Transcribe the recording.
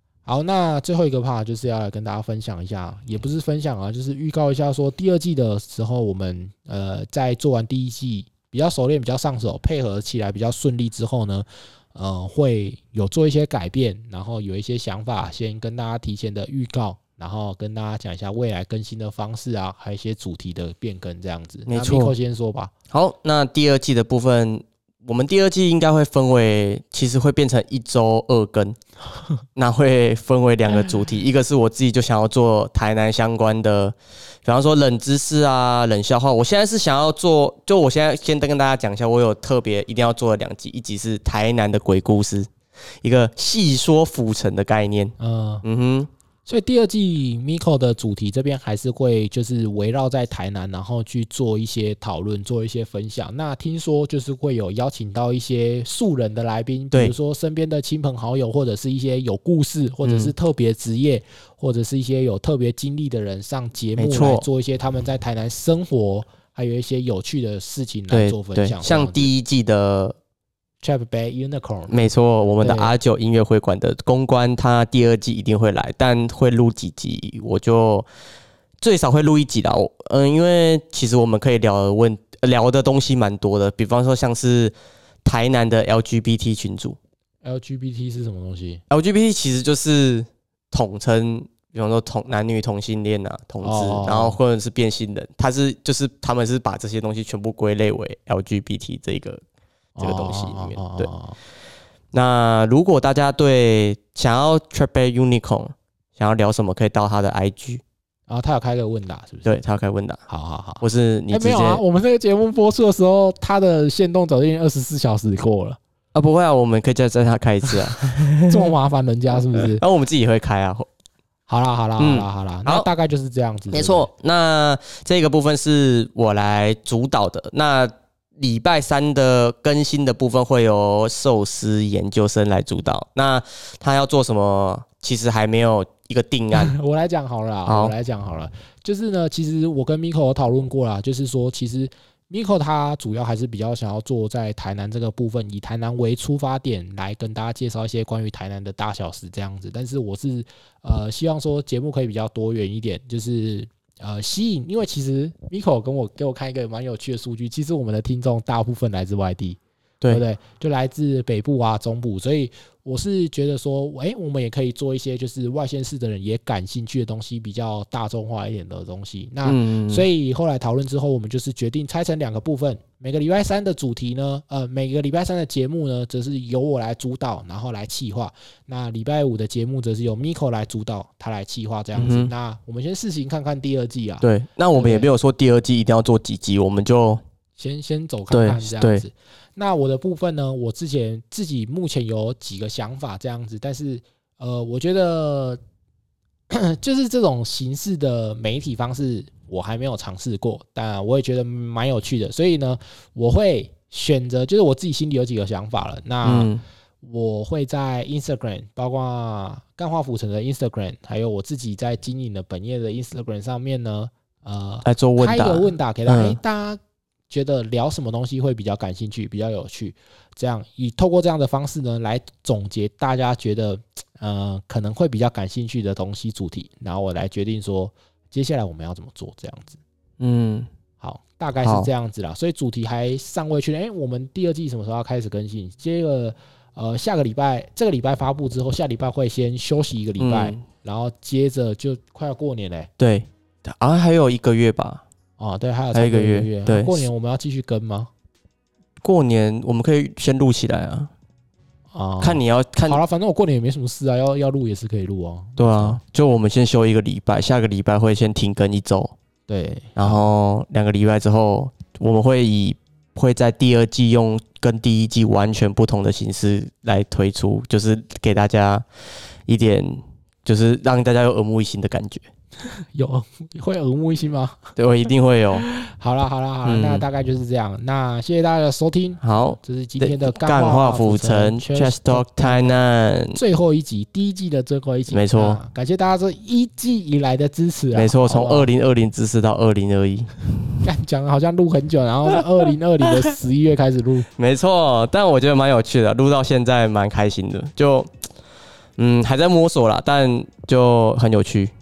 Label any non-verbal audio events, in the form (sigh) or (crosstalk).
好，那最后一个 part 就是要来跟大家分享一下，也不是分享啊，就是预告一下，说第二季的时候，我们呃在做完第一季比较熟练、比较上手，配合起来比较顺利之后呢，呃，会有做一些改变，然后有一些想法，先跟大家提前的预告，然后跟大家讲一下未来更新的方式啊，还有一些主题的变更这样子。没那错 Miko 先说吧。好，那第二季的部分，我们第二季应该会分为，其实会变成一周二 (laughs) 更，那会分为两个主题，一个是我自己就想要做台南相关的，比方说冷知识啊、冷笑话。我现在是想要做，就我现在先跟大家讲一下，我有特别一定要做的两集，一集是台南的鬼故事，一个细说府城的概念。嗯，嗯哼，所以第二季 Miko 的主题这边还是会就是围绕在台南，然后去做一些讨论，做一些分享。那听说就是会有邀请到一些素人的来宾，比对如说身边的亲朋好友，或者是一些有故事，或者是特别职业，或者是一些有特别经历的人上节嗯目没错来做一些他们在台南生活，还有一些有趣的事情来对做分对，享。像一第一季的 Trap Bay Unicorn，没错，我们的对阿九音乐会馆的公关，他第二季一定会来，但会录几集，我就最少会录一集啦。我嗯，因为其实我们可以聊的问呃聊的东西蛮多的，比方说像是台南的 LGBT 群组 LGBT 是什么东西？ ，LGBT 其实就是统称。比方说同男女同性恋啊，同志哦然后或者是变性人，他是就是他们是把这些东西全部归类为 LGBT 这个这个东西哦里面对那如果大家对想要 t r a p e Unicorn 想要聊什么，可以到他的 IG，然后哦啊他有开个问答，是不是？对他可以问答，好好好。或是你哎，直没接有啊，我们这个节目播出的时候，它的限动早就已经二十四小时过了，啊不会啊，我们可以再再他开一次啊， (laughs) (laughs) 这么麻烦人家是不是？然后我们自己也会开啊，好啦，好啦，好嗯啦，好啦，那大概就是这样子。没错，那这个部分是我来主导的。那礼拜三的更新的部分会由寿司研究生来主导。那他要做什么，其实还没有一个定案。对不对，我来讲好了啦，啊好我来讲好了。就是呢，其实我跟 Miko 有讨论过啦，就是说，其实 Miko 他主要还是比较想要做在台南这个部分，以台南为出发点来跟大家介绍一些关于台南的大小事这样子。但是我是呃，希望说节目可以比较多元一点，就是。呃，吸引，因为其实 Miko 跟我给我看一个蛮有趣的数据，其实我们的听众大部分来自外地， (laughs) 对不对？就来自北部啊、中部，所以我是觉得说，哎、我们也可以做一些就是外县市的人也感兴趣的东西，比较大众化一点的东西。那、嗯所以后来讨论之后，我们就是决定拆成两个部分。每个礼拜三的主题呢，呃，每个礼拜三的节目呢，则是由我来主导，然后来企划。那礼拜五的节目则是由 Miko 来主导，他来企划这样子。嗯哼那我们先试行看看第二季啊，对，那我们也没有说第二季一定要做几集，我们就先先走看对看这样对子。那我的部分呢，我之前自己目前有几个想法这样子，但是呃，我觉得 (clears throat) 就是这种形式的媒体方式我还没有尝试过，但我也觉得蛮有趣的，所以呢，我会选择就是我自己心里有几个想法了，那。嗯我会在 Instagram，包括干化浮城的 Instagram，还有我自己在经营的本业的 Instagram 上面呢，呃，来做问开一答个。问答给大家，嗯诶大家觉得聊什么东西会比较感兴趣，比较有趣？这样以透过这样的方式呢，来总结大家觉得呃可能会比较感兴趣的东西主题，然后我来决定说接下来我们要怎么做，这样子。嗯，好，大概是好这样子啦。所以主题还尚未确定。哎、我们第二季什么时候要开始更新？接着呃，下个礼拜，这个礼拜发布之后，下礼拜会先休息一个礼拜，嗯然后接着就快要过年嘞、对，好像还有一个月吧。哦，对，还有还有一差不多个一月月，对过年我们要继续更吗？过年我们可以先录起来啊，啊、看你要看好了，反正我过年也没什么事啊，要要录也是可以录哦。对啊，就我们先休一个礼拜，下个礼拜会先停更一周，对， (laughs) 然后两个礼拜之后，我们会以会在第二季用跟第一季完全不同的形式来推出，就是给大家一点，就是让大家有耳目一新的 (laughs) 感觉。有会耳目一新吗？ (laughs) 对，我一定会有。好了，好了，好了，嗯那大概就是这样。那谢谢大家的收听，好，这是今天的干化化浮城 c h e s t Talk 台南，最后一集，第一季的最后一集，没错那感谢大家这一季以来的支持啊！没错，从好不好二零二零知识到二零二一，干讲的好像录很久，然后二零二零的十一月开始录， (laughs) (laughs) 没错。但我觉得蛮有趣的，录到现在蛮开心的，就嗯还在摸索啦，但就很有趣。